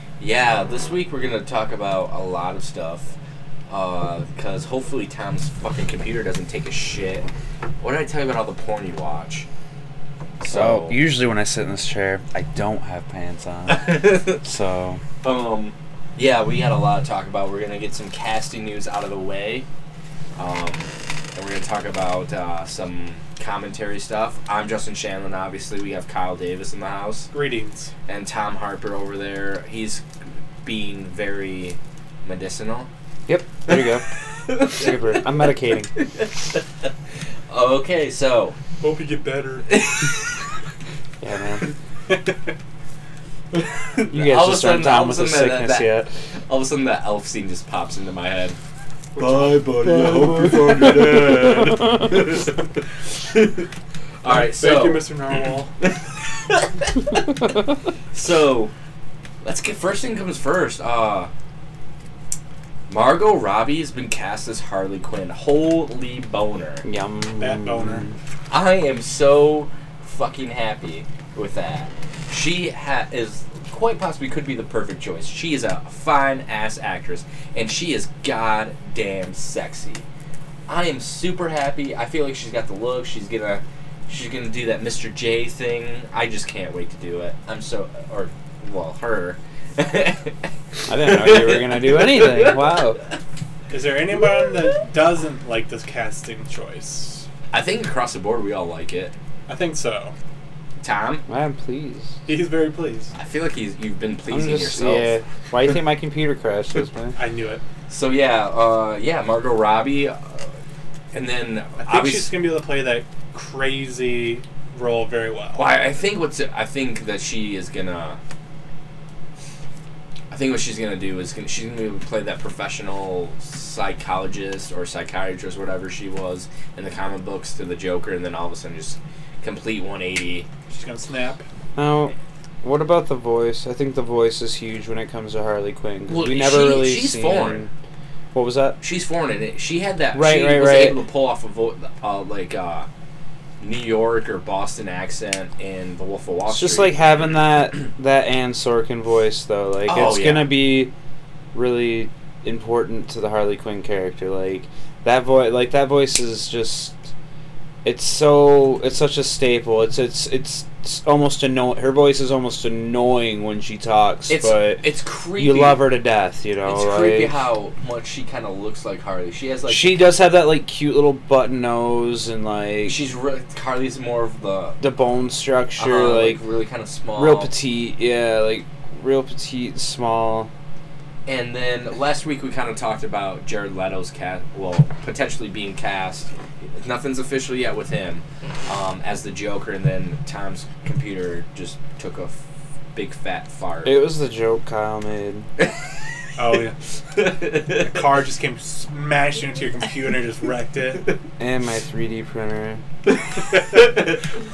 yeah, this week we're gonna talk about a lot of stuff. Uh, cause hopefully Tom's fucking computer doesn't take a shit. What did I tell you about all the porn you watch? So so, usually when I sit in this chair, I don't have pants on. so, um, yeah, we had a lot to talk about. We're gonna get some casting news out of the way, um, and we're gonna talk about uh, some commentary stuff. I'm Justin Shanlin. Obviously, we have Kyle Davis in the house. Greetings. and Tom Harper over there. He's being very medicinal. Yep. There you go. Super. I'm medicating. Okay, so Hope you get better. yeah, man. You guys All of a just sudden- aren't down all with of a sudden the sickness that- yet. all of a sudden that elf scene just pops into my head. Bye, buddy. I hope you found your dad. All right, Thank you, so Mr. Narwhal. so let's get first thing comes first. Uh, Margot Robbie has been cast as Harley Quinn. Holy boner! Yum. Bat boner. I am so fucking happy with that. She ha- is quite possibly could be the perfect choice. She is a fine ass actress, and she is goddamn sexy. I am super happy. I feel like she's got the look. She's gonna, she's gonna do that Mr. J thing. I just can't wait to do it. I'm so, or well, her. I didn't know you were going to do anything. Wow. Is there anyone that doesn't like this casting choice? I think across the board we all like it. I think so. Tom, I'm pleased. He's very pleased. I feel like he's, you've been I'm pleasing just, yourself. yeah. Why do you think my computer crashed this man? I knew it. So yeah, uh, yeah, Margot Robbie, uh, and then I think she's obviously, gonna be able to play that crazy role very well. well, I I think what's I think that she is gonna. I think what she's gonna do is gonna, she's gonna be able to play that professional psychologist or psychiatrist, whatever she was in the comic books, to the Joker, and then all of a sudden just complete 180. She's gonna snap. Now, what about the voice? I think the voice is huge when it comes to Harley Quinn. 'cause Well, we never she- really she's seen. foreign. What was that? She's foreign in it. She had that. Right, she right, was right. able to pull off a vo- uh, like uh, New York or Boston accent in The Wolf of Wall It's Street. just like having that that Ann Sorkin voice though. Like Oh, it's yeah. gonna be really important to the Harley Quinn character. Like that voice, like that voice is just it's so it's such a staple. It's it's it's, it's almost annoying. Her voice is almost annoying when she talks, it's but it's creepy. you love her to death. You know, It's creepy like- how much she kind of looks like Harley. She has like she does have that like cute little button nose and like she's re- Harley's more of the the bone structure, uh, like, really kind of small, real petite. Yeah, like real petite, small. And then last week we kind of talked about Jared Leto's cast, well, potentially being cast. Nothing's official yet with him um, as the Joker, and then Tom's computer just took a f- big fat fart. It was the joke Kyle made. Oh yeah. Car just came smashing into your computer and just wrecked it. And my 3D printer.